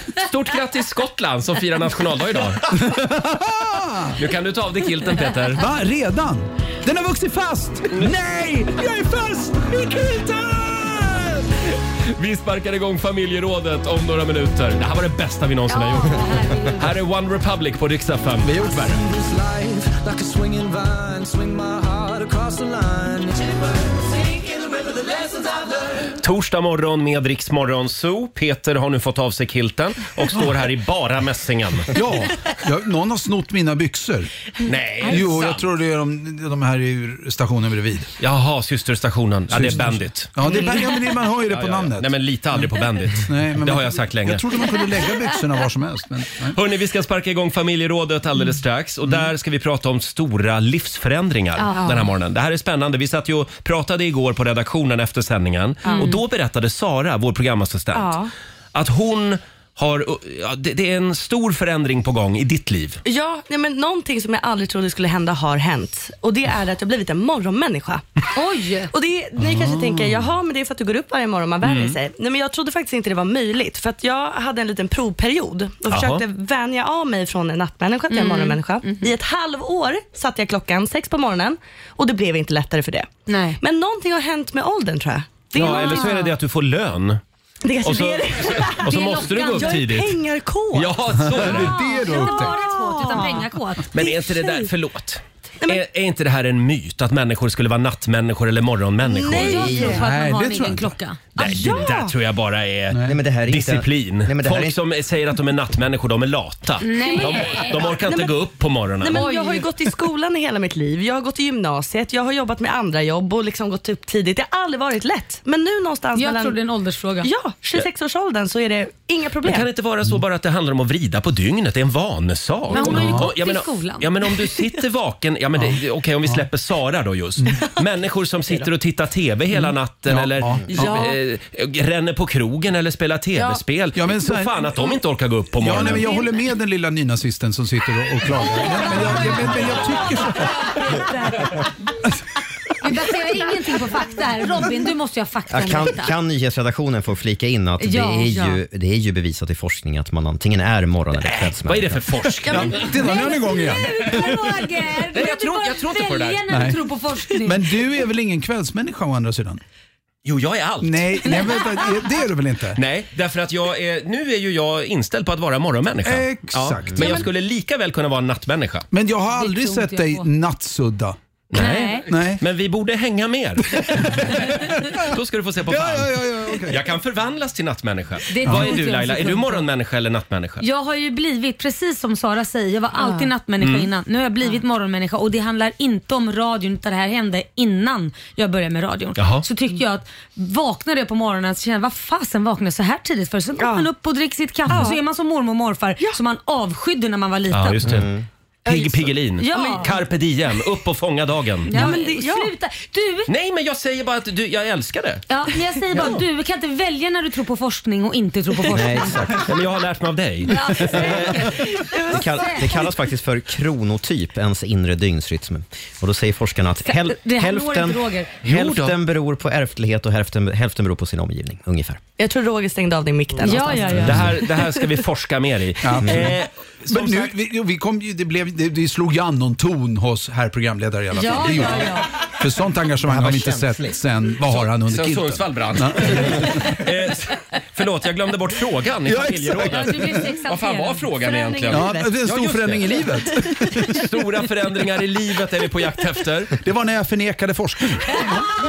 Stort grattis Skottland som firar nationaldag idag. Nu kan du ta av dig kilten Peter. Va, redan? Den har vuxit fast! Nej, jag är fast i kilten! Vi sparkar igång familjerådet om några minuter. Det här var det bästa vi någonsin har gjort. Här är One Republic på Rix FM. Vi har gjort värre. Torsdag morgon med Rix Morgon Zoo. Peter har nu fått av sig kilten och står här i bara mässingen. Ja, jag, någon har snott mina byxor. Nej, Jo, sant? jag tror det är de, de här i stationen bredvid. Jaha, systerstationen. Ja, det är Syster- Bandit. Ja, det, är- ja men det, man hör ju det på namnet. Nej, men lita aldrig på Bandit. Nej, men det har man- jag sagt länge. Jag trodde man kunde lägga byxorna var som helst. Men, nej. Mm. Hörni, vi ska sparka igång familjerådet alldeles strax och där ska vi prata om stora livsförändringar Ja. den här morgonen. Det här är spännande. Vi satt ju och pratade igår på redaktionen efter sändningen Mm. och då berättade Sara, vår programassistent, Ja. att hon har, ja, det, det är en stor förändring på gång i ditt liv. Ja, nej, men någonting som jag aldrig trodde skulle hända har hänt. Och det är att jag blivit en morgonmänniska. Oj! Och det, ni Ah. kanske tänker, jaha men det är för att du går upp varje morgon man vänjer Mm. sig. Nej men jag trodde faktiskt inte det var möjligt. För att jag hade en liten provperiod och Jaha. försökte vänja av mig från en nattmänniska Mm. till en morgonmänniska. Mhm. I ett halvår satte jag klockan sex på morgonen och det blev inte lättare för det. Nej. Men någonting har hänt med åldern tror jag. Det är Ja, någonting eller så är det det att du får lön. Det kanske Och så- är det. och så Det är måste du gå lockande. upp tidigt. Jag är pengarkåt. Ja, så är det. Det är det du har Inte upptäckt. bara kåt, utan pengakåt. Men är inte det där, förlåt. Är, är inte det här en myt? Att människor skulle vara nattmänniskor eller morgonmänniskor? Nej, jag tror på att man har en egen klocka. Nej, det där tror jag bara är, Nej, men det här är inte- disciplin. Nej, men det här Folk är- som säger att de är nattmänniskor, de är lata. Nej. De, de orkar Nej, inte men- gå upp på morgonen. Nej, men jag har ju gått i skolan i hela mitt liv. Jag har gått i gymnasiet, jag har jobbat med andra jobb och liksom gått upp tidigt. Det har aldrig varit lätt. Men nu någonstans Jag mellan... tror det är en åldersfråga. Ja, 26-årsåldern så är det inga problem. Men kan det inte vara så bara att det handlar om att vrida på dygnet? Det är en vanesak. Men hon har ju Ja. gått Ja, i men- skolan. Ja, men om du sitter vaken. Ja, men det, okej, om vi släpper Sara då just. Människor som sitter och tittar TV hela Mm. natten Ja, eller ja. Eh, ränner på krogen eller spelar TV-spel. Ja, men så så här- fan att de inte orkar gå upp på Ja, morgonen. nej, men jag håller med den lilla nynazisten som sitter och, och klagar. Men, men, jag, jag, men, men jag tycker så. Vi baserar ingenting på fakta här. Robin, du måste ju ha fakta. Ja, om kan, detta. kan nyhetsredaktionen få flika in att Ja, det, är ja. ju, det är ju bevisat i forskning att man antingen är morgon eller kvällsmänniska. vad är det för forskning? Ja, men- Titta, nu är han igång igen. Roger! Nej, jag tror- jag tror inte på det där. Välja när du Nej. tror på forskning. Men du är väl ingen kvällsmänniska å andra sidan? Jo, jag är allt. Nej, nej men, vänta, det är du väl inte? Nej, därför att jag är, nu är ju jag inställd på att vara morgonmänniska. Exakt. Ja, Ja, men jag men- skulle lika väl kunna vara en nattmänniska. Men jag har Det aldrig tror inte sett jag dig på. nattsudda. Nej. Nej. Men vi borde hänga mer. Då ska du få se på band. Jag kan förvandlas till nattmänniska. Det Vad är tror du inte jag Laila? så Är du tungt. morgonmänniska eller nattmänniska? Jag har ju blivit, precis som Sara säger, jag var alltid nattmänniska Mm. innan. Nu har jag blivit morgonmänniska och det handlar inte om radion utan det här hände innan jag började med radion. Jaha. Så tyckte jag att vaknade jag på morgonen så kände jag, vad fasen vaknade jag så här tidigt för? Så går man upp och dricker sitt kaffe och så är man som mormor och morfar som man avskydde när man var liten. Ja, just det. Mm. Pigg Piggelin. Mm. Ja, men- Carpe diem. Upp och fånga dagen. Ja, men det, Sluta. Du, Nej, men jag säger bara att du, jag älskar det. ja, men jag säger bara, Ja. du kan inte välja när du tror på forskning och inte tror på forskning. Ja, men jag har lärt mig av dig. Det, kall, det kallas faktiskt för kronotyp, ens inre dygnsrytm. Och då säger forskarna att häl, Det här når hälften, inte Roger. Jo då. hälften beror på ärftlighet och hälften, hälften beror på sin omgivning, ungefär. Jag tror Roger stängde av din mick där någonstans. Det, här, det här ska vi forska mer i. Eh, Mm. Men nu, vi, vi kom ju, det, blev, det, det slog ju an någon ton hos herr programledare i alla fall. Ja, det gjorde ja, det. ja. För sånt engagemang Det här har vi var inte känsligt. sett sen, vad har han under Sen kilten? Sundsvall brann. Eh, Förlåt, jag glömde bort frågan i Ja, familjerådet. exakt. Ja, du blev exalterad. Vad fan var frågan Förändring egentligen? i Ja, livet. det är en stor just förändring i livet. Stora förändringar i livet är vi på jakt efter. Det var när jag förnekade forskning.